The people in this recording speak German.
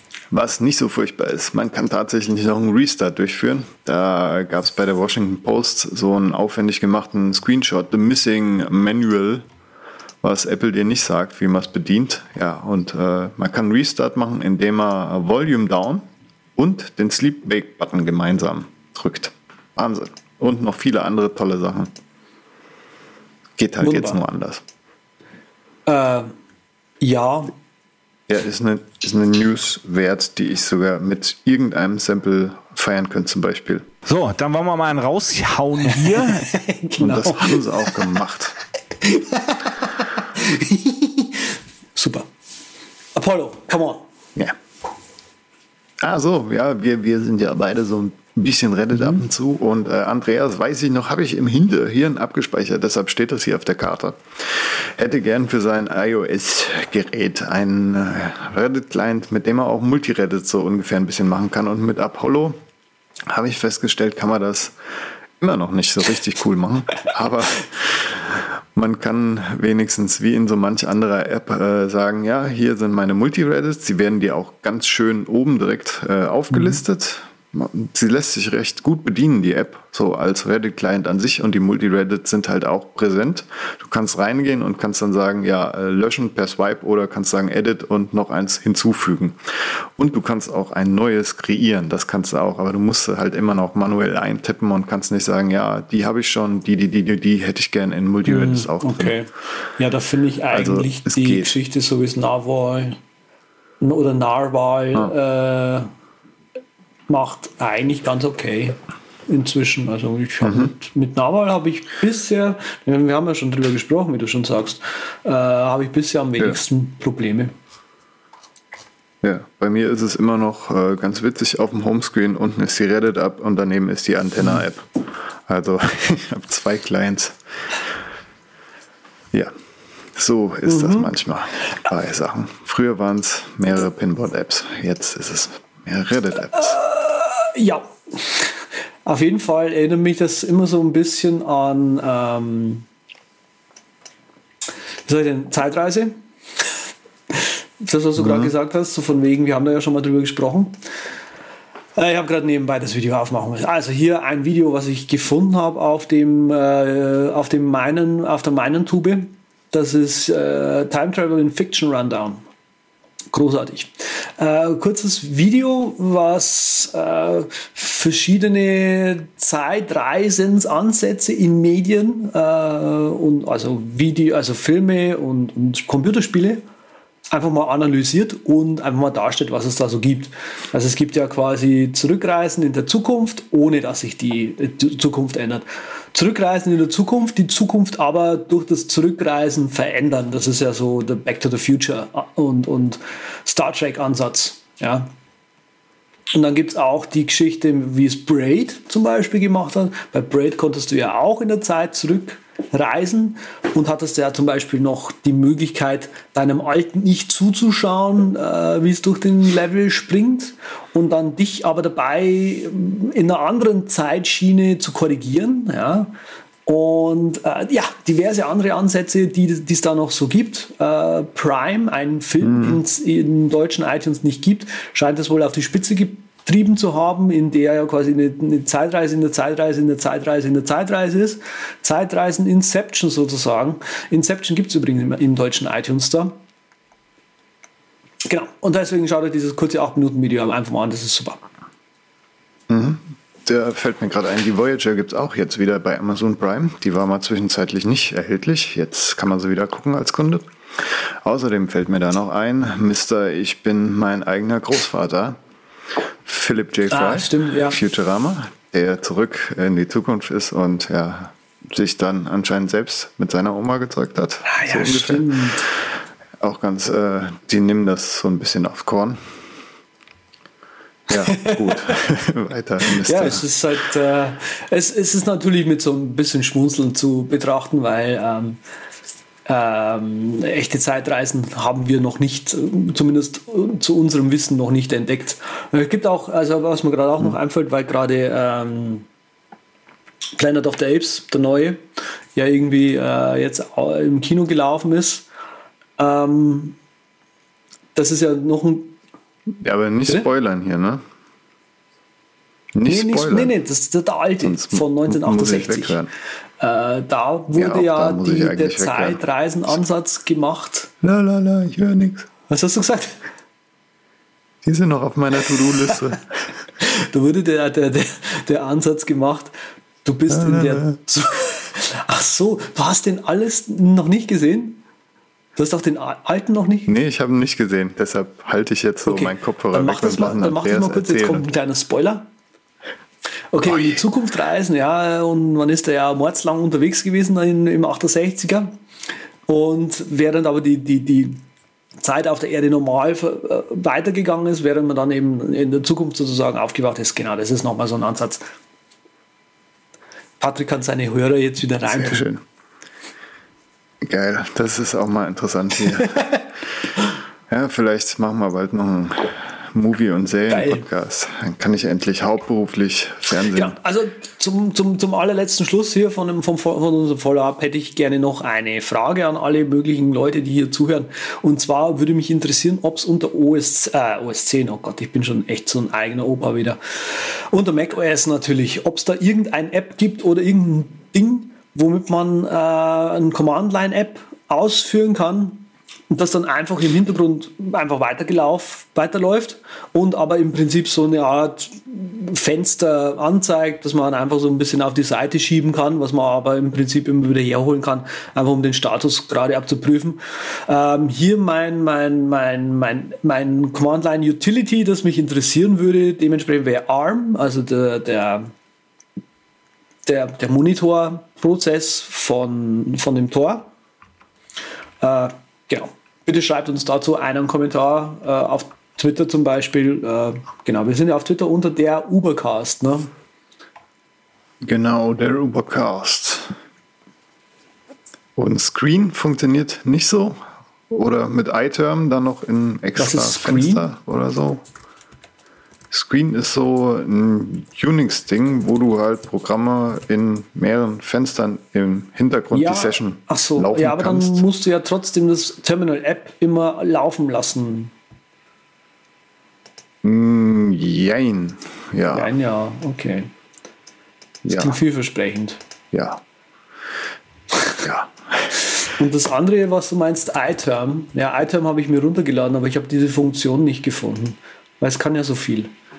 Was nicht so furchtbar ist, man kann tatsächlich noch einen Restart durchführen. Da gab es bei der Washington Post so einen aufwendig gemachten Screenshot, The Missing Manual, was Apple dir nicht sagt, wie man es bedient. Ja, und äh, man kann einen Restart machen, indem man Volume Down und den Sleep Wake Button gemeinsam drückt. Wahnsinn. Und noch viele andere tolle Sachen. Geht halt Wunderbar. jetzt nur anders. Äh, ja, Ja, ist eine, ist eine News wert, die ich sogar mit irgendeinem Sample feiern könnte, zum Beispiel. So, dann wollen wir mal einen raushauen hier. Und genau. das haben sie auch gemacht. Super. Apollo, come on. Ja. Ah, so, ja, wir, wir sind ja beide so ein bisschen Reddit ab und zu. Und äh, Andreas, weiß ich noch, habe ich im Hinterhirn abgespeichert, deshalb steht das hier auf der Karte. Hätte gern für sein iOS-Gerät einen äh, Reddit-Client, mit dem er auch Multireddit so ungefähr ein bisschen machen kann. Und mit Apollo habe ich festgestellt, kann man das immer noch nicht so richtig cool machen. Aber man kann wenigstens wie in so manch anderer App äh, sagen, ja, hier sind meine Multireddits. Sie werden dir auch ganz schön oben direkt äh, aufgelistet. Sie lässt sich recht gut bedienen, die App, so als Reddit-Client an sich und die Multireddits sind halt auch präsent. Du kannst reingehen und kannst dann sagen, ja, äh, löschen per Swipe oder kannst sagen Edit und noch eins hinzufügen. Und du kannst auch ein neues kreieren, das kannst du auch, aber du musst halt immer noch manuell eintippen und kannst nicht sagen, ja, die habe ich schon, die, die, die, die, die hätte ich gern in Multireddits auch drin. Okay. Ja, da finde ich Also, eigentlich es die geht. Geschichte so wie es Narwhal oder Narwhal äh, macht eigentlich ganz okay inzwischen. Also ich hab Mhm. mit, mit Narwhal habe ich bisher, wir haben ja schon drüber gesprochen, wie du schon sagst, äh, habe ich bisher am wenigsten Probleme. Ja, bei mir ist es immer noch äh, ganz witzig auf dem Homescreen. Unten ist die Reddit-App und daneben ist die Antenna-App. Also ich habe zwei Clients. Ja, so ist das manchmal bei Sachen. Früher waren es mehrere Pinboard-Apps, jetzt ist es mehr Reddit-Apps. Ja, auf jeden Fall erinnert mich das immer so ein bisschen an, ähm, wie soll ich denn, Zeitreise. Das, was du gerade gesagt hast, so von wegen, wir haben da ja schon mal drüber gesprochen. Äh, Ich habe gerade nebenbei das Video aufmachen müssen. Also hier ein Video, was ich gefunden habe auf dem, äh, auf dem meinen, auf der meinen Tube. Das ist äh, Time Travel in Fiction Rundown. Großartig. Äh, kurzes Video, was äh, verschiedene Zeitreisensansätze in Medien äh, und also Video, also Filme und, und Computerspiele einfach mal analysiert und einfach mal darstellt, was es da so gibt. Also es gibt ja quasi Zurückreisen in der Zukunft, ohne dass sich die Zukunft ändert. Zurückreisen in der Zukunft, die Zukunft aber durch das Zurückreisen verändern. Das ist ja so der Back to the Future und, und Star Trek Ansatz. Ja. Und dann gibt es auch die Geschichte, wie es Braid zum Beispiel gemacht hat. Bei Braid konntest du ja auch in der Zeit zurückreisen und hattest ja zum Beispiel noch die Möglichkeit, deinem alten Ich zuzuschauen, äh, wie es durch den Level springt und dann dich aber dabei in einer anderen Zeitschiene zu korrigieren. Ja. Und äh, ja, diverse andere Ansätze, die es da noch so gibt. Äh, Prime, ein Film, den es in deutschen iTunes nicht gibt, scheint es wohl auf die Spitze getrieben zu haben, in der ja quasi eine, eine Zeitreise in der Zeitreise in der Zeitreise in der Zeitreise ist. Zeitreisen Inception sozusagen. Inception gibt es übrigens im, im deutschen iTunes Store. Genau. Und deswegen schaut euch dieses kurze 8-Minuten-Video einfach mal an, das ist super. Da fällt mir gerade ein, die Voyager gibt es auch jetzt wieder bei Amazon Prime. Die war mal zwischenzeitlich nicht erhältlich. Jetzt kann man sie wieder gucken als Kunde. Außerdem fällt mir da noch ein, Mr. Ich bin mein eigener Großvater, Philip J. Fry, Ah, stimmt, ja. Futurama, der zurück in die Zukunft ist und ja, sich dann anscheinend selbst mit seiner Oma gezeugt hat. Ah, so ungefähr. auch ganz, äh, die nehmen das so ein bisschen auf Korn. Ja, gut. Weiter. Ja, es ist halt, äh, es, es ist natürlich mit so ein bisschen Schmunzeln zu betrachten, weil ähm, ähm, echte Zeitreisen haben wir noch nicht, zumindest zu unserem Wissen noch nicht entdeckt. Es gibt auch, also was mir gerade auch noch einfällt, weil gerade ähm, Planet of the Apes, der neue, ja irgendwie äh, jetzt im Kino gelaufen ist. Ähm, das ist ja noch ein. Ja, aber nicht Bitte? spoilern hier, ne? Nicht nee, spoilern. nee, nee, das ist der alte Sonst von 1968. Äh, da wurde ja, ja die, der Zeitreisenansatz gemacht. La la la, ich höre nichts. Was hast du gesagt? Die sind noch auf meiner To-Do-Liste. da wurde der, der, der, der Ansatz gemacht, du bist in der. Ach so, du hast den alles noch nicht gesehen? Du hast auch den alten noch nicht? Nee, ich habe ihn nicht gesehen. Deshalb halte ich jetzt so okay. meinen Kopfhörer dann mach das mal, Dann mach das mal kurz. Erzählen. Jetzt kommt ein kleiner Spoiler. Okay, in die Zukunft reisen, ja, und man ist da ja mordslang unterwegs gewesen in, im 68er. Und während aber die, die, die Zeit auf der Erde normal äh, weitergegangen ist, während man dann eben in der Zukunft sozusagen aufgewacht ist, genau, das ist nochmal so ein Ansatz. Patrick kann seine Hörer jetzt wieder rein. Sehr schön. Geil, das ist auch mal interessant hier. ja, vielleicht machen wir bald noch einen Movie- und Serien-Podcast. Dann kann ich endlich hauptberuflich Fernsehen. Genau, also zum, zum, zum allerletzten Schluss hier von, dem, vom, von unserem Follow-up hätte ich gerne noch eine Frage an alle möglichen Leute, die hier zuhören. Und zwar würde mich interessieren, ob es unter OS, äh, OS 10, oh Gott, ich bin schon echt so ein eigener Opa wieder, unter macOS natürlich, ob es da irgendeine App gibt oder irgendein Ding, womit man äh, eine Command-Line-App ausführen kann, das dann einfach im Hintergrund einfach weitergelaufen, weiterläuft und aber im Prinzip so eine Art Fenster anzeigt, dass man einfach so ein bisschen auf die Seite schieben kann, was man aber im Prinzip immer wieder herholen kann, einfach um den Status gerade abzuprüfen. Ähm, hier mein, mein, mein, mein, mein Command-Line Utility, das mich interessieren würde, dementsprechend wäre ARM, also der, der der, der Monitorprozess von, von dem Tor. Äh, genau. Bitte schreibt uns dazu einen Kommentar äh, auf Twitter zum Beispiel. Äh, genau, wir sind ja auf Twitter unter der Ubercast, ne? Genau, der Ubercast. Und Screen funktioniert nicht so? Oder mit iTerm dann noch in extra Fenster oder so? Screen ist so ein Unix-Ding, wo du halt Programme in mehreren Fenstern im Hintergrund ja, die Session ach so, laufen Ja, aber kannst. dann musst du ja trotzdem das Terminal-App immer laufen lassen. Mm, jein, ja. Jein, ja, okay. Das ja. klingt vielversprechend. Ja. Ja. Und das andere, was du meinst, iTerm. Ja, iTerm habe ich mir runtergeladen, aber ich habe diese Funktion nicht gefunden. Weil es kann ja so viel.